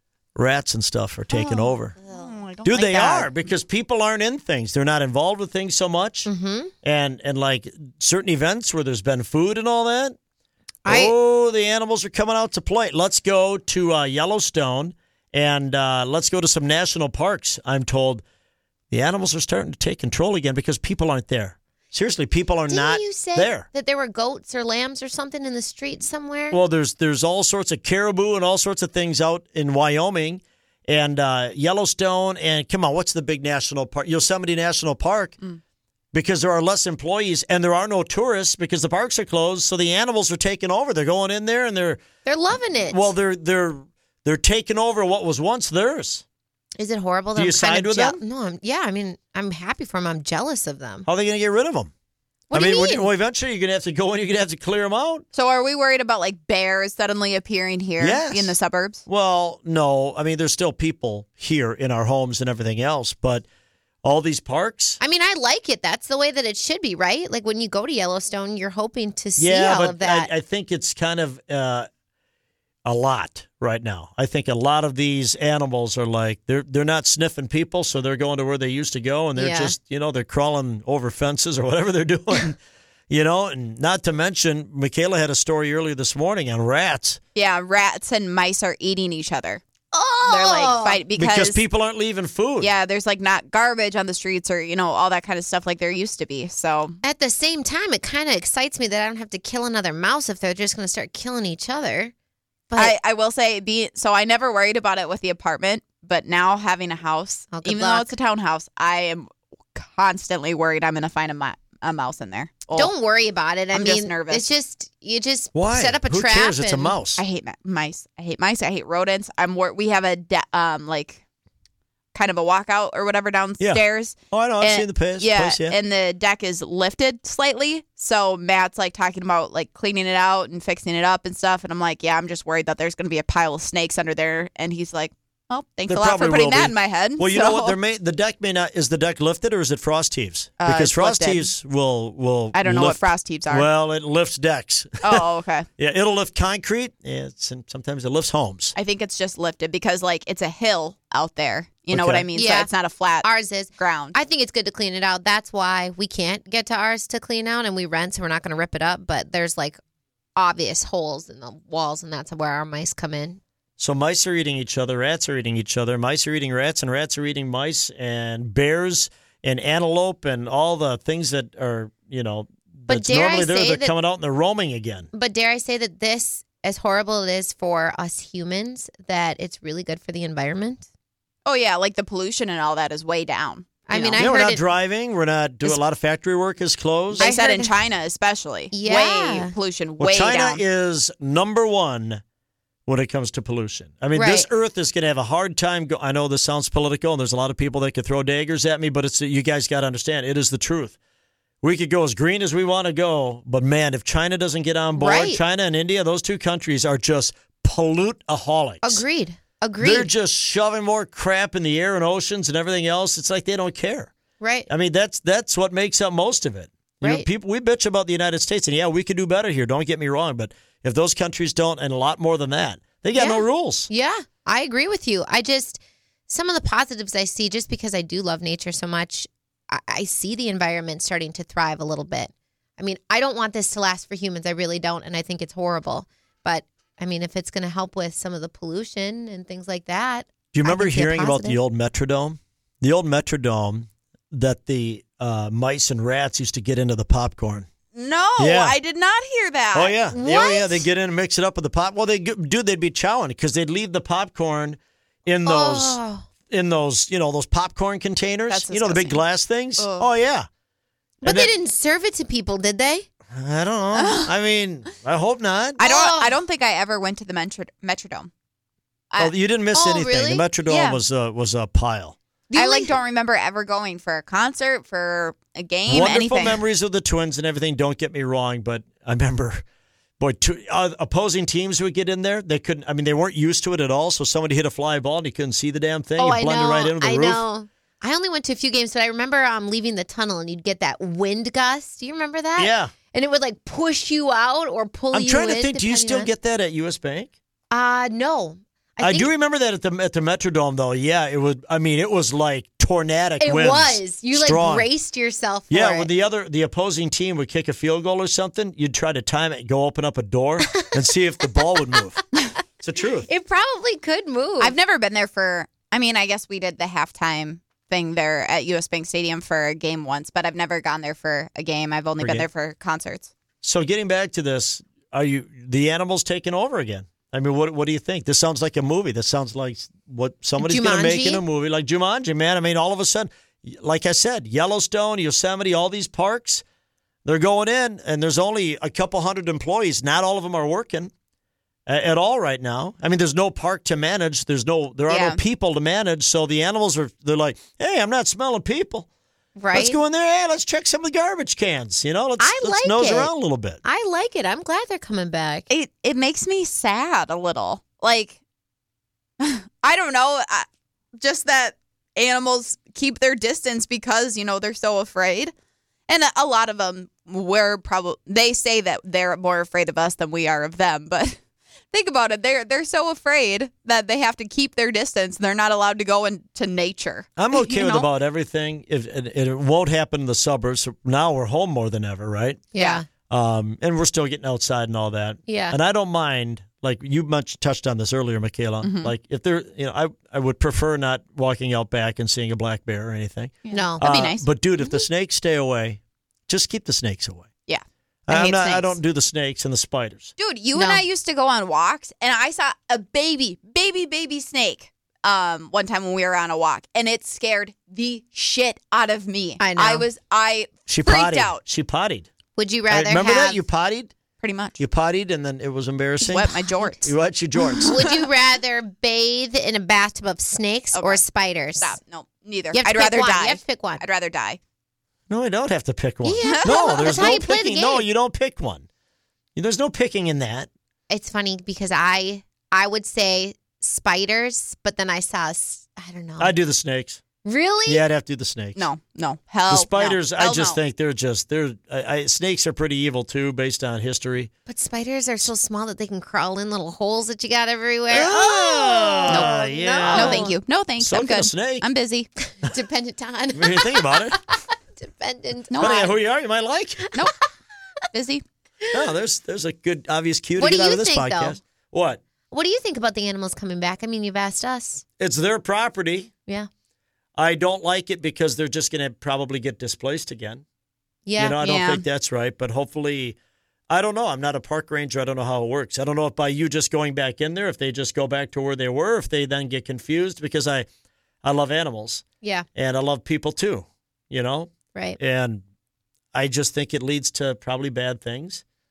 Rats and stuff are taking over. Oh, I don't Dude, like they that. are because people aren't in things. They're not involved with things so much, mm-hmm. and and like certain events where there's been food and all that. I- oh, the animals are coming out to play. Let's go to uh, Yellowstone and uh, let's go to some national parks. I'm told the animals are starting to take control again because people aren't there. Seriously, people are Didn't not you say there. that there were goats or lambs or something in the street somewhere? Well, there's there's all sorts of caribou and all sorts of things out in Wyoming and uh, Yellowstone and come on, what's the big national park? Yosemite National Park. Mm. Because there are less employees and there are no tourists because the parks are closed, so the animals are taking over. They're going in there and they're They're loving it. well, they're they're they're taking over what was once theirs. is it horrible? That Do you I'm kind side of with je- them? No, I'm, yeah. I mean, I'm happy for them. I'm jealous of them. How are they going to get rid of them? What I do mean, you when- mean? well, eventually you're going to have to go in. You're going to have to clear them out. So are we worried about like bears suddenly appearing here Yes. in the suburbs? Well, no. I mean, there's still people here in our homes and everything else, but all these parks. I mean, I like it. That's the way that it should be, right? Like when you go to Yellowstone, you're hoping to see yeah, all but of that. I, I think it's kind of uh, a lot right now. I think a lot of these animals are like they're they're not sniffing people, so they're going to where they used to go, and they're Yeah. just you know they're crawling over fences or whatever they're doing. You know, and not to mention, Michaela had a story earlier this morning on rats Yeah, rats and mice are eating each other. oh, They're like fight because, because, people aren't leaving food. Yeah, there's like not garbage on the streets or you know all that kind of stuff like there used to be. So At the same time, it kind of excites me that I don't have to kill another mouse if they're just going to start killing each other. But I, I will say be so I never worried about it with the apartment, but now having a house, Oh, good even though luck. it's a townhouse, I am constantly worried I'm going to find a, mi- a mouse in there. Oh, don't worry about it. I I'm mean, just nervous. it's just you just Why? set up a Who trap. cares? It's a and- mouse. I hate ma- mice. I hate mice. I hate rodents. I'm wor- we have a de- um like kind of a walkout or whatever downstairs. oh, I know. I've And- seen the place. yeah, place, yeah. and the deck is lifted slightly. So Matt's like talking about like cleaning it out and fixing it up and stuff. And I'm like, yeah, I'm just worried that there's going to be a pile of snakes under there. And he's like, well, thanks There a lot for probably putting will that be. in my head. Well, you So- know what? There may the deck may not is the deck lifted or is it frost heaves? Uh, Because it's frost lifted. heaves will will. I don't know what lift- frost heaves are. Well, it lifts decks. oh, okay. yeah, it'll lift concrete. Yeah, it's, and sometimes it lifts homes. I think it's just lifted because like it's a hill out there. You know what Okay. I mean? So Yeah. it's not a flat Ours is ground. I think it's good to clean it out. That's why we can't get to ours to clean out and we rent, so we're not going to rip it up. But there's like obvious holes in the walls, and that's where our mice come in. So mice are eating each other. Rats are eating each other. Mice are eating rats, and rats are eating mice and bears and antelope and all the things that are you know. But that's dare I normally there, say they're that- coming out and they're roaming again. But dare I say that this, as horrible it is for us humans, that it's really good for the environment? oh yeah, like the pollution and all that is way down. I you mean, know? I yeah, we're heard not it- driving. We're not doing a It's- lot of factory work is closed. They I said in heard- China, especially. Yeah. Way pollution, Well, way China down. is number one when it comes to pollution. I mean, this Right. Earth is going to have a hard time. Go- I know this sounds political, and there's a lot of people that could throw daggers at me, but it's you guys got to understand it is the truth. We could go as green as we want to go, but man, if China doesn't get on board, Right. China and India, those two countries are just polluteaholics. Agreed. Agreed. They're just shoving more crap in the air and oceans and everything else. It's like they don't care. right. I mean, that's that's what makes up most of it. You know, Right. people we bitch about the United States, and yeah, we could do better here. Don't get me wrong, but if those countries don't, and a lot more than that, they got no Yeah. rules. Yeah, I agree with you. I just some of the positives I see just because I do love nature so much, I, I see the environment starting to thrive a little bit. I mean, I don't want this to last for humans. I really don't, and I think it's horrible. But I mean, if it's going to help with some of the pollution and things like that, Do you I remember can see a hearing about the positive. old Metrodome? The old Metrodome that the uh, mice and rats used to get into the popcorn. no, Yeah. I did not hear that. Oh yeah, oh yeah, Uh, What? they get in and mix it up with the pop. Well, they dude, they'd be chowing because they'd leave the popcorn in those oh, in those, you know, those popcorn containers. That's you know, the big disgusting. glass things. Ugh. Oh yeah. But And they then- didn't serve it to people, did they? I don't know. I mean, I hope not. I don't. Oh. I don't think I ever went to the Metro, Metrodome. I- Oh, you didn't miss Oh, anything. really? The Metrodome Yeah. was uh, was a pile. The I only- like don't remember ever going for a concert, for a game, Wonderful anything. memories of the twins and everything. Don't get me wrong, but I remember, boy, two, uh, opposing teams would get in there. They couldn't. I mean, they weren't used to it at all. So somebody hit a fly ball and you couldn't see the damn thing. Oh, You I blended know. right into the I roof. know. I only went to a few games, but I remember um, leaving the tunnel and you'd get that wind gust. Do you remember that? Yeah. And it would like push you out or pull I'm you trying in, to think. Do you depending still on- get that at U.S. Bank? Uh, no. I, think do remember that at the at the Metrodome though. Yeah, it was. I mean, it was like tornadic It winds. was. You like Strong. braced yourself for Yeah, it. when the other the opposing team would kick a field goal or something, you'd try to time it, go open up a door, and see if the ball would move. It's the truth. it probably could move. I've never been there for. I mean, I guess we did the halftime thing there at U.S. Bank Stadium for a game once, but I've never gone there for a game. I've only For a been game. there for concerts. So getting back to this, are you the animals taking over again? I mean, what what do you think? This sounds like a movie. This sounds like what somebody's going to make Jumanji? in a movie, like Jumanji. Man, I mean, all of a sudden, like I said, Yellowstone, Yosemite, all these parks, they're going in, and there's only a couple hundred employees. Not all of them are working a- at all right now. I mean, there's no park to manage. There's no there are Yeah. no people to manage. So the animals are they're like, hey, I'm not smelling people. right? Let's go in there. Hey, let's check some of the garbage cans. You know, let's I let's like nose it. around a little bit. I like it. I'm glad they're coming back. It it makes me sad a little. Like, I don't know. I, just that animals keep their distance because you know they're so afraid, and a, a lot of them were probably they say that they're more afraid of us than we are of them, but. Think about it. They're they're so afraid that they have to keep their distance. They're not allowed to go into nature. I'm Eh, You okay with know? about everything. If it, it won't happen in the suburbs, now we're home more than ever, right? Yeah. Um, and we're still getting outside and all that. Yeah. And I don't mind. Like you much touched on this earlier, Michaela. Mm-hmm. Like if there, you know, I I would prefer not walking out back and seeing a black bear or anything. No. That'd be Uh, nice. Mm-hmm. But dude, if the snakes stay away, just keep the snakes away. Yeah. I I am hate not. I snakes. don't do the snakes and the spiders. Dude, you No. and I used to go on walks, and I saw a baby, baby, baby snake um, one time when we were on a walk, and it scared the shit out of me. I know. I was, I She freaked potted. out She pottied. Would you I rather remember have? that you pottied. pretty much. You pottied, and then it was embarrassing. Wet my jorts. You wet your jorts. would you rather bathe in a bathtub of snakes or Okay. spiders? Stop. No, neither. You have to I'd pick rather one. die. You have to pick one. I'd rather die. No, I don't have to pick one. Yeah. No, That's there's how no you play the picking. No, game. you don't pick one. There's no picking in that. It's funny because I I would say spiders, but then I saw a s- I don't know. I'd do the snakes. really? Yeah, I'd have to do the snakes. No, Oh, no. Hell. The no. spiders, I Hell just no. think they're just they're I, I, snakes are pretty evil too, based on history. But spiders are so small that they can crawl in little holes that you got everywhere. Ah, Oh, yeah. No, thank you. No, thanks. So I'm can a good. snake. I'm busy. Dependent on. I mean, you think about it. Dependent No, on. Depending on who you are, you might like. Nope. busy. No, there's there's a good obvious cue to What do get out you of this think, though? podcast. What? What do you think about the animals coming back? I mean, you've asked us. It's their property. Yeah. I don't like it because they're just going to probably get displaced again. Yeah. You know, I don't Yeah. think that's right, but hopefully, I don't know. I'm not a park ranger. I don't know how it works. I don't know if by you just going back in there, if they just go back to where they were, if they then get confused because I, I love animals yeah. and I love people too, you know, Right. and I just think it leads to probably bad things.